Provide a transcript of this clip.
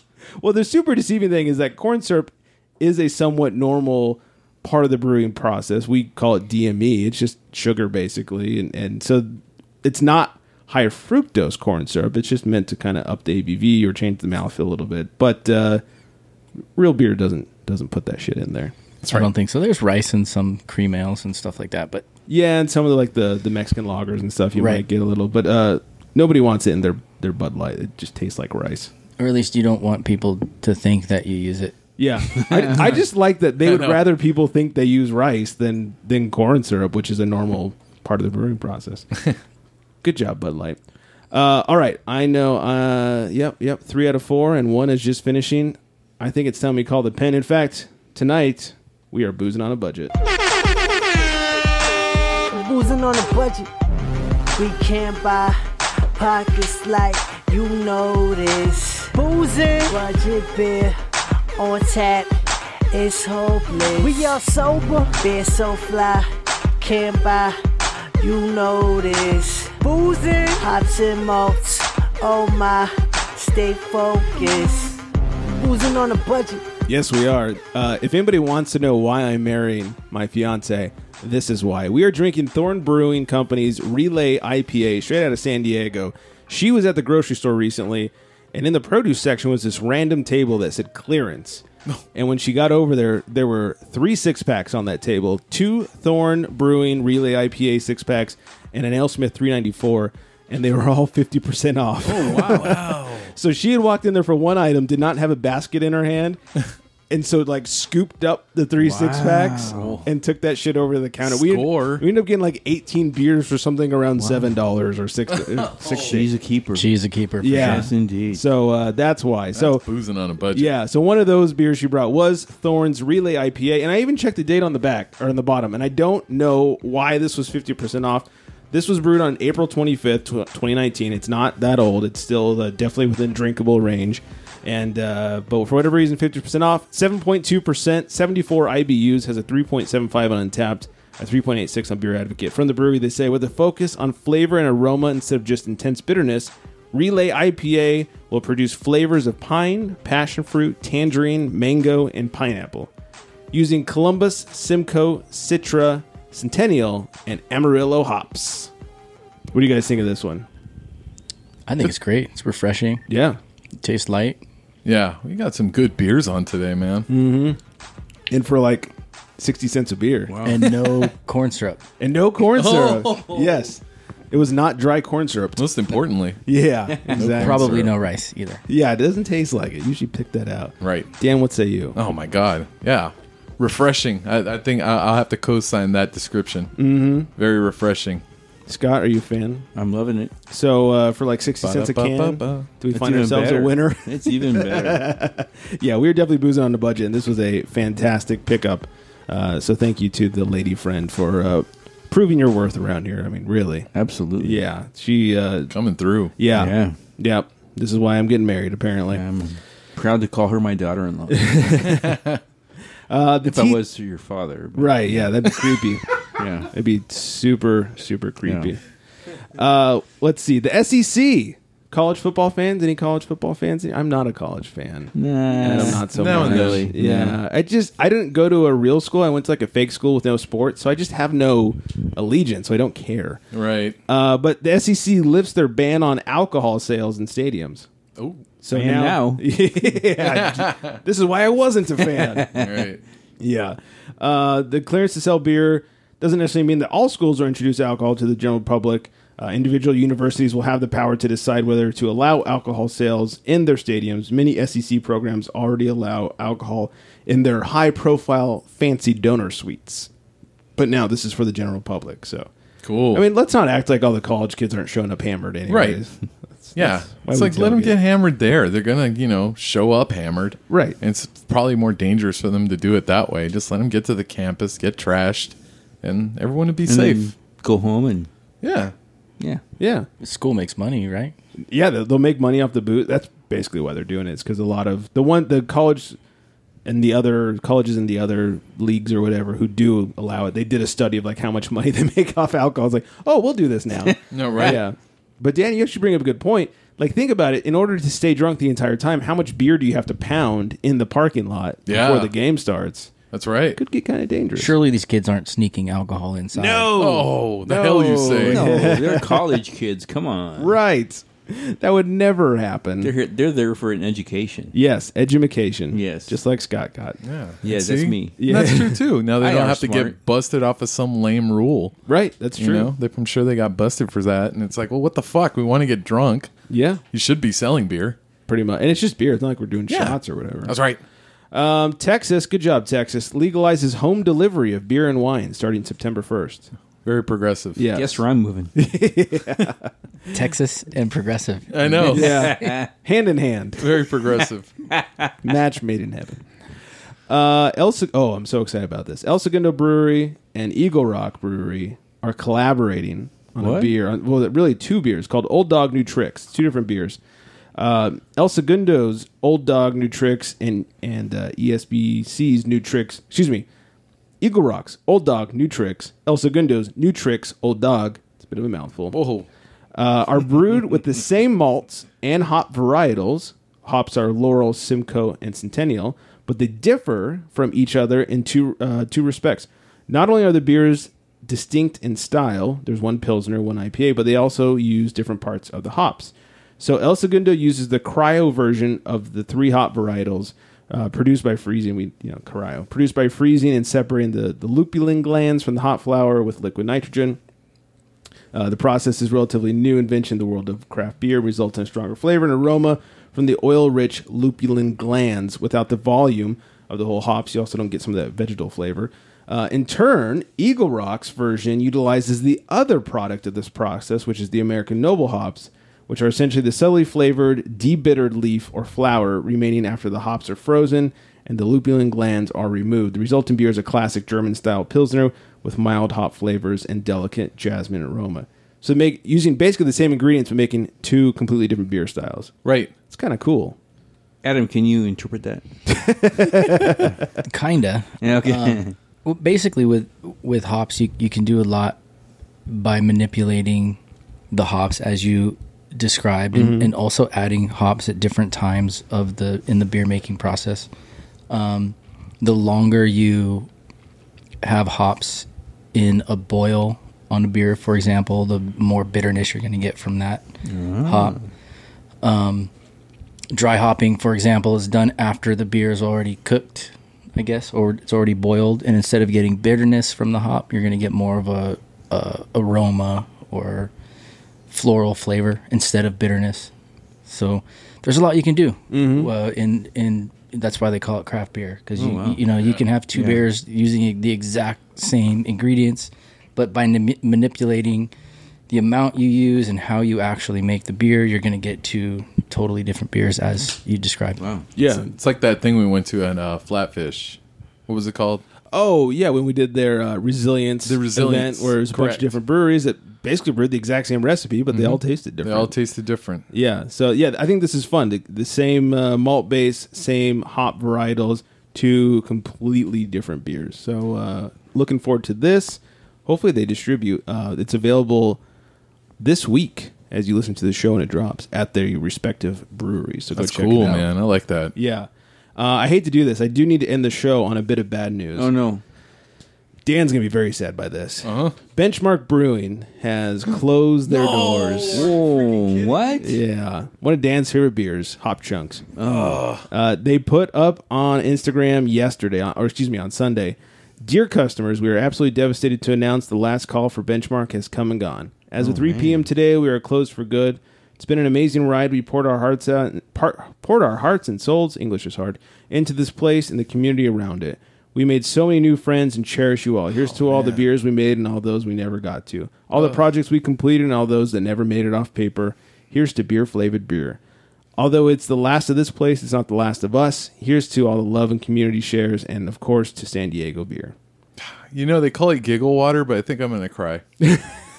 Well, the super deceiving thing is that corn syrup is a somewhat normal part of the brewing process. We call it DME. It's just sugar basically, and and so it's not high fructose corn syrup. It's just meant to kind of up the ABV or change the mouth a little bit. But uh, real beer doesn't doesn't put that shit in there. I don't think so. There's rice and some cream ales and stuff like that, but Yeah, and some of the like the the Mexican lagers and stuff you Right. might get a little, but uh, nobody wants it in their their Bud Light. It just tastes like rice. or at least you don't want people to think that you use it. Yeah, I, I just like that they would know. rather people think they use rice than than corn syrup, which is a normal part of the brewing process. Good job, Bud Light. Uh, all right, I know. Uh, yep, yep. Three out of four, and one is just finishing. I think it's time we call the pen. In fact, tonight we are boozing on a budget. boozing on a budget. We can't buy pockets like you notice. Boozing budget beer on tap. It's hopeless. We all sober. Beer so fly. Can't buy. You notice. Boozing. Hops and malts. Oh my. Stay focused. Boozing on a budget. Yes, we are. Uh, if anybody wants to know why I'm marrying my fiance, this is why. We are drinking Thorn Brewing Company's Relay IPA straight out of San Diego. She was at the grocery store recently, and in the produce section was this random table that said clearance. And when she got over there, there were three six packs on that table two Thorn Brewing Relay IPA six packs, and an Alesmith 394, and they were all 50% off. So she had walked in there for one item, did not have a basket in her hand, and so like scooped up the three six packs and took that shit over to the counter. We, Score. ended, we ended up getting like eighteen beers for something around seven dollars or six six. She's a keeper. She's a keeper. For Yeah, Yes, indeed. So uh, that's why. so Boozing on a budget. yeah, so one of those beers she brought was Thorns Relay IPA, and I even checked the date on the back or on the bottom, and I don't know why this was fifty percent off. This was brewed on April twenty fifth, twenty nineteen. It's not that old. It's still uh, definitely within drinkable range, and uh, but for whatever reason, fifty percent off. Seven point two percent, seventy four IBUs, has a three point seven five on Untapped. A 3.86 on Beer Advocate. From the brewery, they say with a focus on flavor and aroma instead of just intense bitterness, Relay IPA will produce flavors of pine, passion fruit, tangerine, mango, and pineapple. Using Columbus, Simcoe, Citra, Centennial, and Amarillo hops. What do you guys think of this one? I think it's great. It's refreshing. Yeah. It tastes light. Yeah. We got some good beers on today, man. Mm. And for like 60 cents a beer. Oh. and no corn syrup. And no corn syrup. Yes. It was not dry corn syrup. Most importantly, Yeah, exactly. Probably no rice either. Yeah, it doesn't taste like it. Usually pick that out. Right. Dan, what say you? oh my god, yeah, refreshing. I, I think I, I'll have to co-sign that description. Mm-hmm. Very refreshing. Scott, are you a fan? I'm loving it. So uh, for like 60 cents a can, Ba-da-ba-ba-ba. do we It's find even ourselves better. a winner? It's even better. yeah, we were definitely boozing on the budget, and this was a fantastic pickup. Uh, so thank you to the lady friend for uh, proving your worth around here. I mean, really. Absolutely. Yeah, she. Uh, Coming through. yeah, Yeah. yep. This is why I'm getting married, apparently. I'm proud to call her my daughter-in-law. Uh, the if I tea- was to your father, but right, yeah, that'd be creepy. Yeah. It'd be super, super creepy. Uh, let's see. The SEC. College football fans? Any college football fans? I'm not a college fan. And I'm not so No, much. no. Yeah. I just I didn't go to a real school. I went to like a fake school with no sports, so I just have no allegiance. So I don't care. Right. Uh, but the SEC lifts their ban on alcohol sales in stadiums. oh. So Ban now. yeah, this is why I wasn't a fan. Right. Yeah. Uh, the clearance to sell beer doesn't necessarily mean that all schools will introduce alcohol to the general public. Uh, individual universities will have the power to decide whether to allow alcohol sales in their stadiums. Many SEC programs already allow alcohol in their high profile fancy donor suites. But now this is for the general public. So, Cool. I mean, let's not act like all the college kids aren't showing up hammered anyways. Right. yeah. why It's we like let them tailgate. get hammered there. They're gonna, you know, show up hammered. Right. And it's probably more dangerous for them to do it that way. Just let them get to the campus, get trashed, and everyone would be And then safe. Go home and Yeah. yeah. Yeah. School makes money, right? yeah, they'll, they'll make money off the boot. That's basically why they're doing it. It's because a lot of the one the college and the other colleges and the other leagues or whatever who do allow it. They did a study of like how much money they make off alcohol. It's like, oh, we'll do this now. No, right. Yeah. But Dan, you actually bring up a good point. Like, think about it. In order to stay drunk the entire time, how much beer do you have to pound in the parking lot Yeah. before the game starts? That's right. Could get kind of dangerous. Surely these kids aren't sneaking alcohol inside. Oh, the hell you say. No, they're college kids. Come on. Right. That would never happen. They're here, they're there for an education. yes, edumacation. Yes. Just like Scott got. Yeah. Yeah, that's See? me. Yeah. That's true too. Now they I don't are have to smart. get busted off of some lame rule. Right. That's You true. know, They- I'm sure they got busted for that, and it's like, well, what the fuck? We want to get drunk. Yeah. You should be selling beer. pretty much. And it's just beer. It's not like we're doing Yeah. shots or whatever. That's right. Um, Texas, good job, Texas. Legalizes home delivery of beer and wine starting September first. Very progressive. Yeah, Guess where I'm moving. Texas and progressive. I know. Yeah, hand in hand, Very progressive. match made in heaven. Uh, El Se- oh, I'm so excited about this. El Segundo Brewery and Eagle Rock Brewery are collaborating on a What? beer. On, well, really two beers called Old Dog New Tricks. Two different beers. Uh, El Segundo's Old Dog New Tricks and and uh, ESBC's New Tricks. Excuse me, Eagle Rock's Old Dog New Tricks. El Segundo's New Tricks Old Dog. It's a bit of a mouthful Whoa. uh, are brewed with the same malts and hop varietals. Hops are Laurel, Simcoe, and Centennial, but they differ from each other in two uh, two respects. Not only are the beers distinct in style, there's one Pilsner, one IPA, but they also use different parts of the hops. So El Segundo uses the cryo version of the three hop varietals uh, produced by freezing. We you know cryo produced by freezing and separating the the lupulin glands from the hop flower with liquid nitrogen. Uh, the process is relatively new invention in the world of craft beer, results in a stronger flavor and aroma from the oil-rich lupulin glands. Without the volume of the whole hops, you also don't get some of that vegetal flavor. Uh, in turn, Eagle Rock's version utilizes the other product of this process, which is the American noble hops, which are essentially the subtly flavored, debittered leaf or flower remaining after the hops are frozen and the lupulin glands are removed. The resulting beer is a classic German style Pilsner with mild hop flavors and delicate jasmine aroma. So, make using basically the same ingredients, but making two completely different beer styles. Right. It's kind of cool. Adam, can you interpret that? Kinda. Uh, Yeah, okay. Well, basically, with with hops, you you can do a lot by manipulating the hops as you described, and, and also adding hops at different times of the in the beer making process. Um, the longer you have hops in a boil on a beer, for example, the more bitterness you're going to get from that hop. Um, dry hopping, for example, is done after the beer is already cooked, I guess, or it's already boiled. And instead of getting bitterness from the hop, you're going to get more of a, a aroma or floral flavor instead of bitterness. So there's a lot you can do, uh, and and that's why they call it craft beer because you you know you can have two beers using the exact same ingredients, but by n- manipulating the amount you use and how you actually make the beer, you're going to get two totally different beers as you described. Wow. Yeah. It's like that thing we went to at uh, Flatfish. What was it called? Oh yeah, when we did their uh, resilience, The resilience, event, where it was a bunch correct. Mm-hmm. of different breweries that basically brewed the exact same recipe, but they all tasted They different. all tasted different. yeah. So yeah, I think this is fun. The, the same uh, malt base, same hop varietals, two completely different beers. So uh, looking forward to this. Hopefully they distribute. Uh, it's available this week as you listen to the show and it drops at their respective breweries. So That's go check cool, it out. man. I like that. Yeah. Uh, I hate to do this. I do need to end the show on a bit of bad news. Oh no. Dan's gonna be very sad by this. Uh-huh. Benchmark Brewing has closed their doors. Oh what? Yeah, one of Dan's favorite beers, Hop Chunks. Uh, they put up on Instagram yesterday, on- or excuse me, on Sunday. Dear customers, we are absolutely devastated to announce the last call for Benchmark has come and gone. As of 3 p.m. today, we are closed for good. It's been an amazing ride. We poured our hearts out, par, poured our hearts and souls. English is hard into this place and the community around it. We made so many new friends and cherish you all. Here's to all the beers we made and all those we never got to. All the projects we completed and all those that never made it off paper. Here's to beer flavored beer. Although it's the last of this place, it's not the last of us. Here's to all the love and community shares, and of course to San Diego beer. You know, they call it giggle water, but I think I'm going to cry.